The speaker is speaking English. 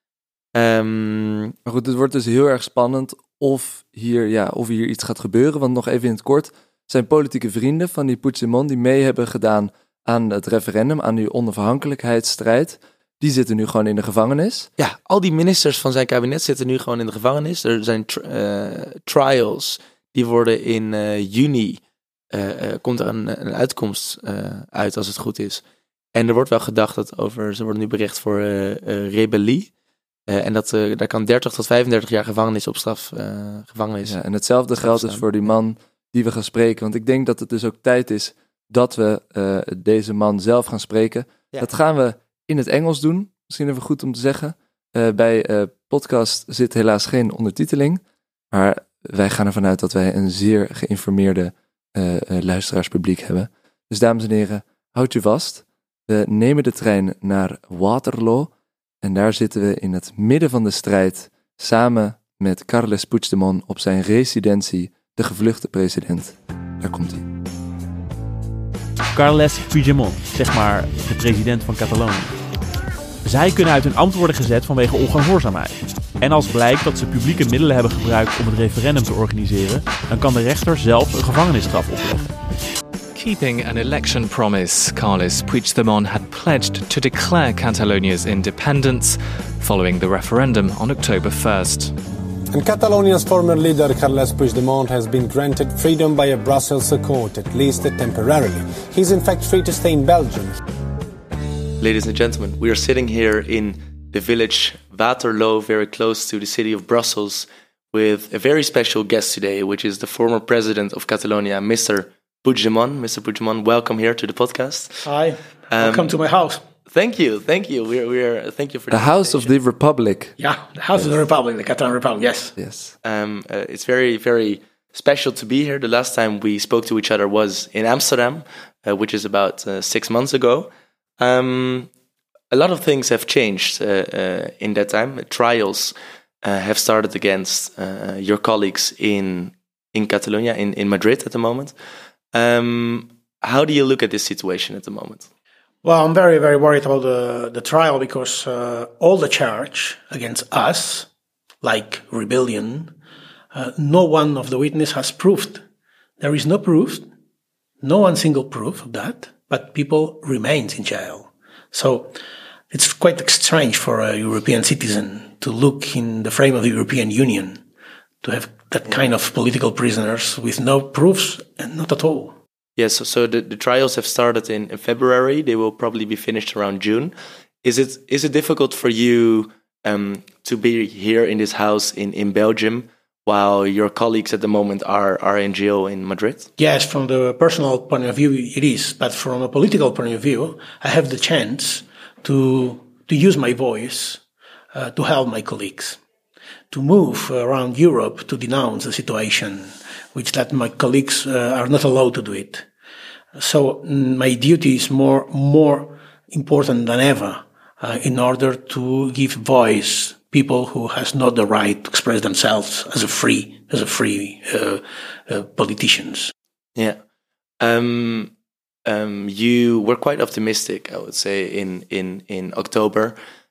Um, maar goed, het wordt dus heel erg spannend of hier, ja, of hier iets gaat gebeuren. Want nog even in het kort, zijn politieke vrienden van die Puigdemont die mee hebben gedaan aan het referendum, aan die onafhankelijkheidsstrijd, die zitten nu gewoon in de gevangenis. Ja, al die ministers van zijn kabinet zitten nu gewoon in de gevangenis. Er zijn uh, trials, die worden in uh, juni, uh, komt er een, een uitkomst uit als het goed is. En er wordt wel gedacht dat over, ze worden nu bericht voor rebellie. Uh, en dat, uh, daar kan 30 tot 35 jaar gevangenis op straf uh, gevangenis. Ja, en hetzelfde geldt dus voor die man die we gaan spreken. Want ik denk dat het dus ook tijd is dat we deze man zelf gaan spreken. Ja. Dat gaan we in het Engels doen. Misschien even goed om te zeggen. bij podcast zit helaas geen ondertiteling. Maar wij gaan ervan uit dat wij een zeer geïnformeerde luisteraarspubliek hebben. Dus dames en heren, houd je vast. We nemen de trein naar Waterloo. En daar zitten we in het midden van de strijd samen met Carles Puigdemont op zijn residentie, de gevluchte president. Daar komt hij. Carles Puigdemont, zeg maar de president van Catalonië. Zij kunnen uit hun ambt worden gezet vanwege ongehoorzaamheid. En als blijkt dat ze publieke middelen hebben gebruikt om het referendum te organiseren, dan kan de rechter zelf een gevangenisstraf opleggen. Keeping an election promise, Carles Puigdemont had pledged to declare Catalonia's independence following the referendum on October 1st. And Catalonia's former leader Carles Puigdemont has been granted freedom by a Brussels court, at least temporarily. He's in fact free to stay in Belgium. Ladies and gentlemen, we are sitting here in the village Waterloo, very close to the city of Brussels, with a very special guest today, which is the former president of Catalonia, Mr. Puigdemont. Mr. Puigdemont, welcome here to the podcast. Hi, um, welcome to my house. Thank you, thank you. We're we're thank you for The House of the Republic. Yeah, the House of the Republic, the Catalan Republic, yes. Yes. Um, uh, it's very, very special to be here. The last time we spoke to each other was in Amsterdam, uh, which is about uh, six months ago. Um, a lot of things have changed uh, uh, in that time. Trials uh, have started against uh, your colleagues in in Catalonia, in, in Madrid at the moment. Um, how do you look at this situation at the moment? Well, I'm very, very worried about the, the trial because uh, all the charge against us, like rebellion, uh, no one of the witness has proved. There is no proof, no one single proof of that, but people remains in jail. So it's quite strange for a European citizen to look in the frame of the European Union to have that kind of political prisoners with no proofs and not at all. Yes, so, so the, the trials have started in, in February. They will probably be finished around June. Is it is it difficult for you um, to be here in this house in, in Belgium while your colleagues at the moment are, are in jail in Madrid? Yes, from the personal point of view, it is. But from a political point of view, I have the chance to, to use my voice uh, to help my colleagues, to move around Europe to denounce the situation, which that my colleagues uh, are not allowed to do it. So mm, my duty is more, more important than ever uh, in order to give voice people who has not the right to express themselves as a free, as a free uh, uh, politicians. Yeah. Um, um, you were quite optimistic, I would say, in in in October,